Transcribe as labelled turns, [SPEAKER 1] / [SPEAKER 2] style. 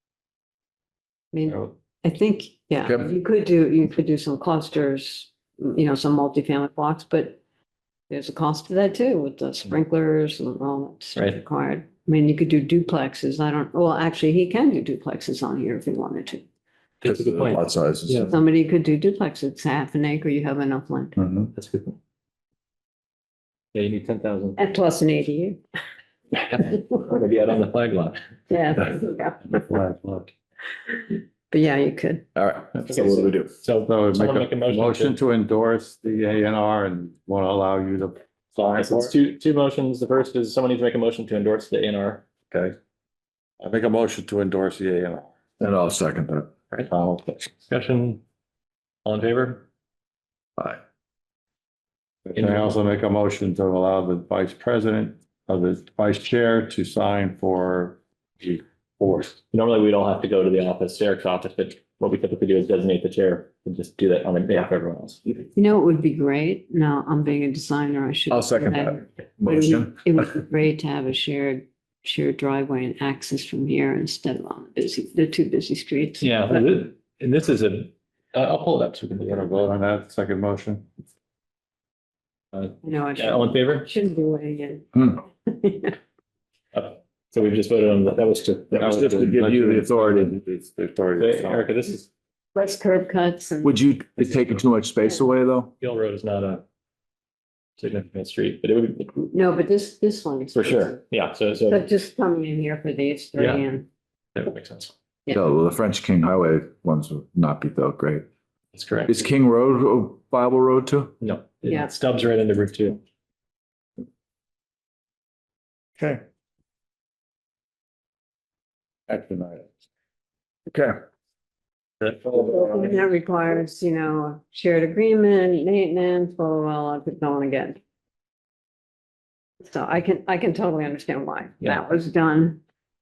[SPEAKER 1] I mean, I think, yeah,
[SPEAKER 2] Yep.
[SPEAKER 1] you could do, you could do some clusters, you know, some multifamily blocks, but. There's a cost to that too, with
[SPEAKER 2] Mm-hmm.
[SPEAKER 1] the sprinklers and all that's
[SPEAKER 3] Right.
[SPEAKER 1] required. I mean, you could do duplexes, I don't, well, actually, he can do duplexes on here if he wanted to.
[SPEAKER 3] That's a good point.
[SPEAKER 2] uh, Lot sizes.
[SPEAKER 3] Yeah.
[SPEAKER 1] Somebody could do duplex, it's half an acre, you have enough land,
[SPEAKER 2] Mm-hmm.
[SPEAKER 4] Mhm.
[SPEAKER 3] That's a good. point. Yeah, you need ten thousand.
[SPEAKER 1] and plus an ADU.
[SPEAKER 3] Maybe out on the flag lot.
[SPEAKER 1] Yeah, there you go.
[SPEAKER 4] Flag lot.
[SPEAKER 1] but yeah, you could.
[SPEAKER 2] All right, so what do we do?
[SPEAKER 3] So
[SPEAKER 4] So
[SPEAKER 3] Someone
[SPEAKER 4] make a
[SPEAKER 3] to-
[SPEAKER 4] motion to endorse the A and R and want to allow you to apply for
[SPEAKER 3] it's
[SPEAKER 4] it.
[SPEAKER 3] uh, two, two motions. The first is someone needs to make a motion to endorse the A and R.
[SPEAKER 4] Okay. I make a motion to endorse the A and R.
[SPEAKER 2] And I'll second that.
[SPEAKER 4] I'll-
[SPEAKER 3] Discussion. All in favor?
[SPEAKER 4] And I also make a motion to allow the vice president of the vice chair to sign for the board.
[SPEAKER 3] Normally, we don't have to go to the office, Eric's office, but what we typically do is designate the chair and just do that on behalf of everyone else.
[SPEAKER 1] You know, it would be great, no, I'm being a designer, I should.
[SPEAKER 2] I'll second that
[SPEAKER 1] But it
[SPEAKER 2] motion.
[SPEAKER 1] would- It would be great to have a shared, shared driveway and access from here instead of on the busy, the two busy streets.
[SPEAKER 3] Yeah, and thi- and this is a, I- I'll pull it up so we can.
[SPEAKER 4] You
[SPEAKER 3] do
[SPEAKER 4] gonna
[SPEAKER 3] it.
[SPEAKER 4] vote on that second motion?
[SPEAKER 1] No, I
[SPEAKER 3] Yeah, all in
[SPEAKER 1] shouldn't,
[SPEAKER 3] favor?
[SPEAKER 1] shouldn't be weighing
[SPEAKER 4] Hmm.
[SPEAKER 1] in.
[SPEAKER 3] So we've just voted on that. That was to.
[SPEAKER 2] That was just to give you the authority.
[SPEAKER 4] It's the authority. to sign.
[SPEAKER 3] Erica, this is,
[SPEAKER 1] Less curb cuts and,
[SPEAKER 2] Would you, it's taking too much space away, though?
[SPEAKER 3] Hill Road is not a significant street, but it would,
[SPEAKER 1] no, but this, this one is.
[SPEAKER 3] for sure. Yeah, so, so
[SPEAKER 1] But just coming in here for these three
[SPEAKER 3] Yeah.
[SPEAKER 1] and.
[SPEAKER 3] that would make sense.
[SPEAKER 1] Yeah.
[SPEAKER 2] No, well, the French King Highway ones would not be though great.
[SPEAKER 3] That's correct.
[SPEAKER 2] Is King Road a viable road too?
[SPEAKER 3] No,
[SPEAKER 1] Yeah.
[SPEAKER 3] it stubs right into Route Two.
[SPEAKER 2] Okay. Action item. Okay.
[SPEAKER 1] And that requires, you know, shared agreement, maintenance, blah, blah, blah, I could go on again. So I can, I can totally understand why
[SPEAKER 3] Yeah.
[SPEAKER 1] that was done.